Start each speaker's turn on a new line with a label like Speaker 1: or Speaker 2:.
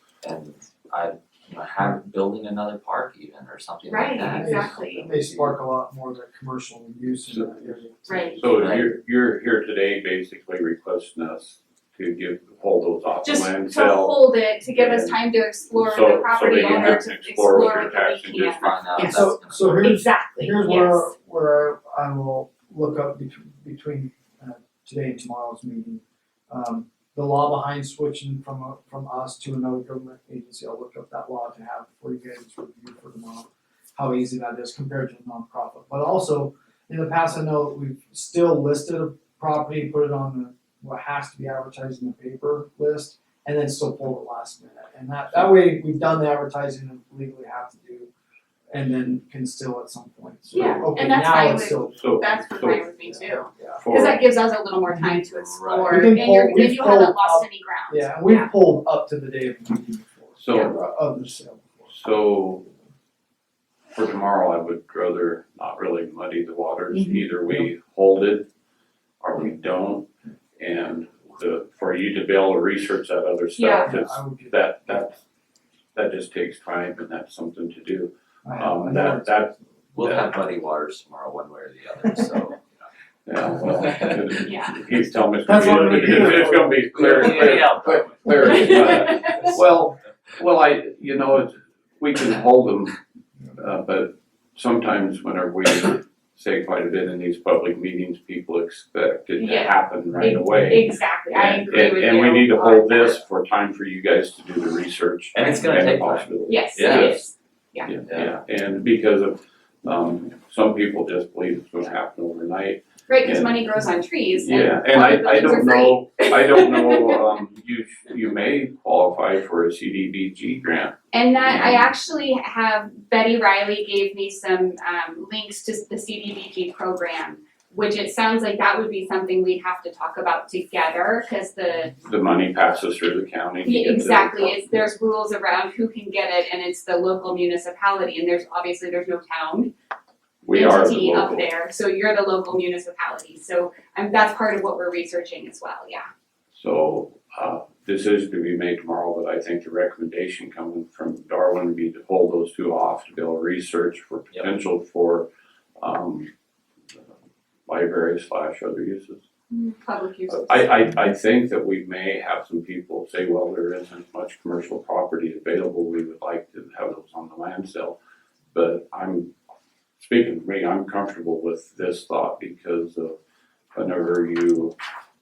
Speaker 1: and I, you know, have, building another park even or something like
Speaker 2: Right,
Speaker 1: that.
Speaker 3: It may-
Speaker 2: exactly.
Speaker 3: It may spark a lot more of the commercial use in that area.
Speaker 2: right.
Speaker 4: So
Speaker 1: Right.
Speaker 4: you're, you're here today basically requesting us to give, hold those off the
Speaker 2: Just
Speaker 4: land
Speaker 2: to
Speaker 4: sale.
Speaker 2: hold it, to give us time to explore
Speaker 4: So- so
Speaker 2: the
Speaker 4: they
Speaker 2: property
Speaker 4: don't
Speaker 2: owner
Speaker 4: have
Speaker 2: to
Speaker 4: to explore with
Speaker 2: explore
Speaker 4: their
Speaker 2: that
Speaker 4: tax
Speaker 2: they
Speaker 4: and
Speaker 2: can.
Speaker 4: just-
Speaker 1: Find out if
Speaker 2: Yes.
Speaker 1: that's gonna
Speaker 3: So, so
Speaker 1: work.
Speaker 3: here's,
Speaker 2: Exactly,
Speaker 3: here's where,
Speaker 2: yes,
Speaker 3: where I will look up between, between, uh, today and tomorrow's meeting. Um, the law behind switching from, a- from us to another government agency, I'll look up that law to have for you guys to review for tomorrow. How easy that is compared to a nonprofit, but also, in the past, I know that we've still listed a property, put it on the, what has to be advertised in the paper list. And then still pull it last minute, and that, that way, we've done the advertising and legally have to do and then can still at some point. So,
Speaker 2: Yeah,
Speaker 3: okay,
Speaker 2: and that's
Speaker 3: now
Speaker 2: why
Speaker 3: it's
Speaker 2: we-
Speaker 3: still-
Speaker 4: So,
Speaker 2: that's what
Speaker 4: so
Speaker 2: mine would be too, cause
Speaker 4: for,
Speaker 2: that gives us a little more time to explore,
Speaker 3: We can
Speaker 2: and you're,
Speaker 3: pull- we
Speaker 2: and you haven't
Speaker 3: pulled
Speaker 2: lost
Speaker 3: up-
Speaker 2: any ground.
Speaker 3: Yeah, and we pulled up to the day of the meeting before.
Speaker 4: so,
Speaker 3: uh, Of the sale.
Speaker 4: so for tomorrow, I would rather not really muddy the waters.
Speaker 2: Mm-hmm.
Speaker 3: Mhm.
Speaker 4: Either we hold it or we don't. And the, for you to be able to research that other stuff,
Speaker 3: Yeah,
Speaker 4: that's,
Speaker 3: I would get,
Speaker 4: that, that, that just takes time and that's something to do.
Speaker 3: I have, I
Speaker 4: Um,
Speaker 3: know.
Speaker 4: that, that,
Speaker 1: We'll have muddy waters tomorrow, one way or the other, so.
Speaker 4: yeah, well,
Speaker 2: Yeah.
Speaker 4: he's telling me it's
Speaker 3: That's
Speaker 4: gonna
Speaker 3: what
Speaker 4: be,
Speaker 3: we do.
Speaker 4: it's gonna be clear,
Speaker 1: Yeah,
Speaker 4: clear,
Speaker 1: yeah, but-
Speaker 4: clear as mud. Well, well, I, you know, it's, we can hold them, uh, but sometimes whenever we say quite a bit in these public meetings, people expect it to
Speaker 2: Yeah.
Speaker 4: happen right away.
Speaker 2: Exactly, I
Speaker 4: And-
Speaker 2: agree
Speaker 4: and-
Speaker 2: with you.
Speaker 4: And we need to
Speaker 2: on
Speaker 4: hold
Speaker 2: that.
Speaker 4: this for time for you guys to do the research.
Speaker 1: And it's gonna
Speaker 4: the
Speaker 1: take time.
Speaker 4: possibilities.
Speaker 2: Yes,
Speaker 1: Yeah.
Speaker 2: it is, Yeah.
Speaker 4: Yeah, yeah, and because of, um, some people just believe it's gonna happen overnight,
Speaker 2: right, cause
Speaker 4: Yeah.
Speaker 2: money grows on trees and
Speaker 4: Yeah, and
Speaker 2: part of the
Speaker 4: I, I
Speaker 2: things are
Speaker 4: don't
Speaker 2: free.
Speaker 4: know, I don't know, um, you, sh- you may qualify for a CDBG grant.
Speaker 2: And that I actually have Betty Riley gave me some um, links to the CDBG program, which it sounds like that would be something we'd have to talk about together because the
Speaker 4: The money passes through the county. to get to the-
Speaker 2: exactly it's there's rules around who can get it and it's the local municipality and there's obviously there's no town
Speaker 4: We are the
Speaker 2: entity up
Speaker 4: local,
Speaker 2: there so you're the local municipality so um, that's part of what we're researching as well yeah
Speaker 4: so, uh, decision to be made tomorrow, but I think the recommendation coming from Darwin would be to hold those two off to build research for
Speaker 1: Yep.
Speaker 4: potential for, um, library slash other uses.
Speaker 2: public use
Speaker 4: I, I, I think that we may have some people say, well, there isn't much commercial property available, we would like to have those on the land sale. But I'm, speaking for me, I'm comfortable with this thought because of whenever you